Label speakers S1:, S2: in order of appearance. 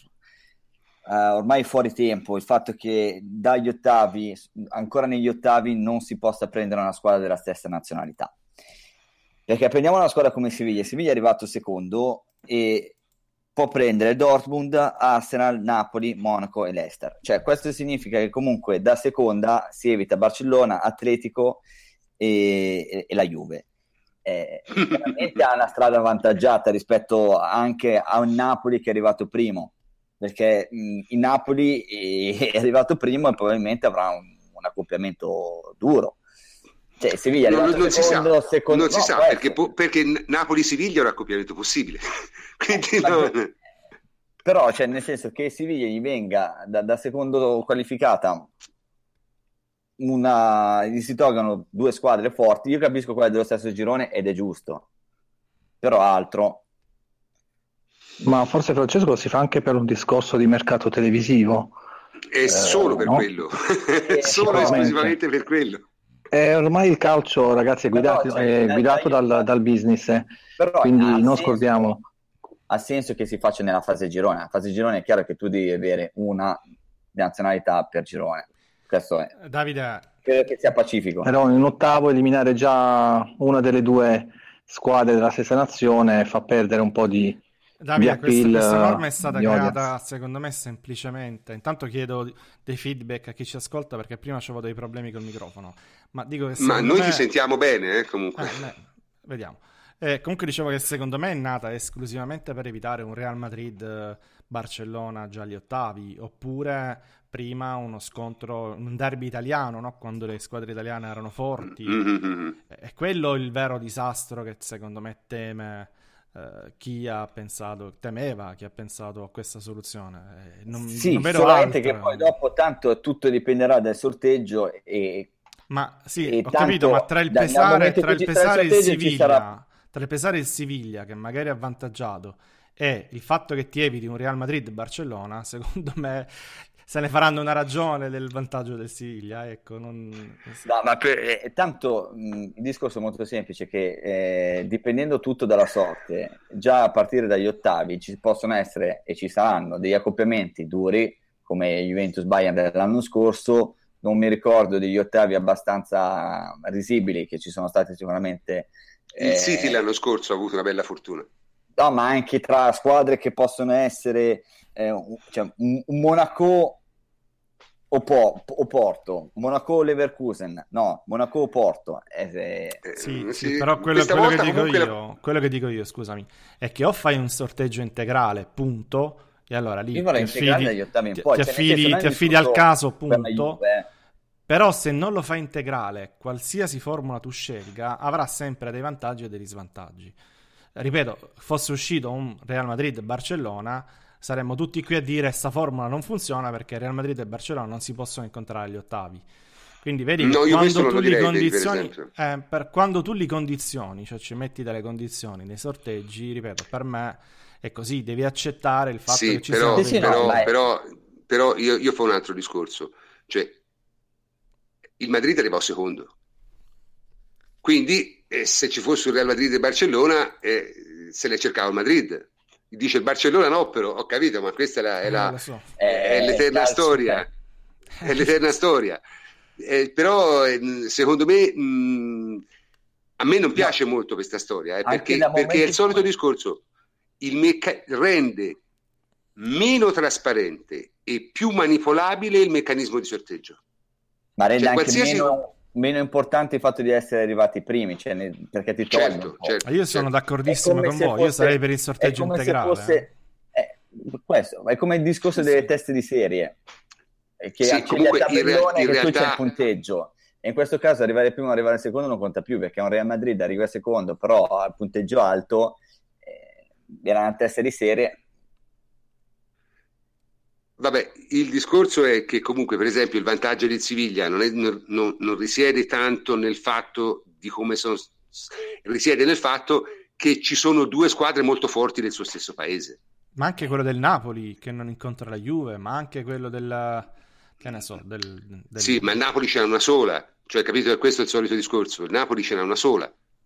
S1: uh, ormai fuori tempo il fatto che dagli ottavi, ancora negli ottavi, non si possa prendere una squadra della stessa nazionalità. Perché prendiamo una squadra come Siviglia, Siviglia è arrivato secondo e può prendere Dortmund, Arsenal, Napoli, Monaco e Leicester. Cioè, questo significa che comunque da seconda si evita Barcellona, Atletico e, e, e la Juve. Eh, chiaramente ha una strada avvantaggiata rispetto anche a un Napoli che è arrivato primo perché mh, il Napoli è arrivato primo e probabilmente avrà un, un accoppiamento duro. Cioè, Siviglia
S2: non, non secondo, si sa, secondo... non no, si sa perché, po- perché Napoli-Siviglia è un accoppiamento possibile. Quindi non...
S1: Però, cioè, nel senso che Siviglia gli venga da, da secondo qualificata una, gli si tolgono due squadre forti. Io capisco quella dello stesso girone ed è giusto, però altro
S3: ma forse Francesco si fa anche per un discorso di mercato televisivo.
S2: È eh, solo per no? quello, è solo esclusivamente per quello.
S3: Eh, ormai il calcio, ragazzi, è guidato, no, cioè, è guidato dal, dal, business, eh. Però, quindi non scordiamo.
S1: ha senso che si faccia nella fase girone. La fase girone è chiaro che tu devi avere una nazionalità per girone. Questo è.
S4: Davide,
S1: credo che sia pacifico.
S3: Però in ottavo eliminare già una delle due squadre della stessa nazione fa perdere un po' di,
S4: Davide, questa, questa, norma è stata creata secondo me semplicemente. Intanto chiedo dei feedback a chi ci ascolta perché prima avevo dei problemi col microfono. Ma, dico che
S2: Ma noi
S4: me...
S2: ci sentiamo bene, eh, comunque.
S4: Eh, vediamo. Eh, comunque dicevo che secondo me è nata esclusivamente per evitare un Real Madrid-Barcellona già agli ottavi, oppure prima uno scontro, un derby italiano, no? quando le squadre italiane erano forti. Mm-hmm. È quello il vero disastro che secondo me teme eh, chi ha pensato, temeva, chi ha pensato a questa soluzione.
S1: Eh, non, sì, non vedo solamente altro. che poi dopo tanto tutto dipenderà dal sorteggio e...
S4: Ma sì, e ho capito, ma tra il pesare, tra il pesare il Siviglia... Sarà tra il pesare il Siviglia, che magari è avvantaggiato, e il fatto che ti eviti un Real Madrid-Barcellona, secondo me se ne faranno una ragione del vantaggio del Siviglia. Ecco, non...
S1: no, ma per, eh, tanto mh, il discorso è molto semplice: che eh, dipendendo tutto dalla sorte, già a partire dagli ottavi ci possono essere e ci saranno degli accoppiamenti duri come Juventus Bayern dell'anno scorso. Non mi ricordo degli ottavi abbastanza risibili che ci sono stati sicuramente
S2: il eh, City l'anno scorso ha avuto una bella fortuna.
S1: No, ma anche tra squadre che possono essere eh, cioè, un, Monaco o, po- o, Porto, Monaco o Leverkusen, no, Monaco o Porto.
S4: Eh, eh, sì, sì, però quello, quello, che dico io, la... quello che dico io, scusami, è che o fai un sorteggio integrale, punto, e allora lì ti affidi, ti, ti, affidi, ti affidi al caso, punto. Però se non lo fai integrale, qualsiasi formula tu scelga, avrà sempre dei vantaggi e dei svantaggi. Ripeto, fosse uscito un Real Madrid-Barcellona, saremmo tutti qui a dire questa formula non funziona perché Real Madrid e Barcellona non si possono incontrare agli ottavi. Quindi vedi no, quando, tu li condizioni, eh, per quando tu li condizioni, cioè ci metti delle condizioni nei sorteggi, ripeto, per me è così, devi accettare il fatto
S2: sì,
S4: che ci
S2: però,
S4: sono...
S2: Sì, però, no, però, però io, io fa un altro discorso, cioè il Madrid arrivò secondo. Quindi eh, se ci fosse un Real Madrid e Barcellona, eh, se le cercava il Madrid. Dice il Barcellona no, però ho capito, ma questa è, la, è, la, eh, so. è, è l'eterna storia. È l'eterna storia. Eh, però secondo me mh, mm, a me non piace no. molto questa storia, eh, perché, perché, è il solito discorso. Il mecca- rende meno trasparente e più manipolabile il meccanismo di sorteggio
S1: ma rende cioè, anche qualsiasi... meno, meno, importante il fatto di essere arrivati primi, cioè ne, perché ti toglie certo,
S4: certo, Io sono certo. d'accordissimo con voi, fosse, io sarei per il sorteggio integrale. Fosse,
S1: eh, questo, è come il discorso sì, delle teste di serie, che
S2: sì, comunque
S1: il tabellone che realtà... c'è il punteggio. E in questo caso arrivare primo o arrivare secondo non conta più, perché un Real Madrid arriva secondo, però al punteggio alto, eh, era una testa di serie,
S2: Vabbè, il discorso è che comunque, per esempio, il vantaggio del Siviglia non, è, non, non, risiede tanto nel fatto di come sono, risiede nel fatto che ci sono due squadre molto forti del suo stesso paese.
S4: Ma anche quello del Napoli che non incontra la Juve, ma anche quello del che ne so, del, del...
S2: Sì, ma il Napoli ce n'è una sola, cioè capito che questo è il solito discorso, il Napoli ce n'è una sola.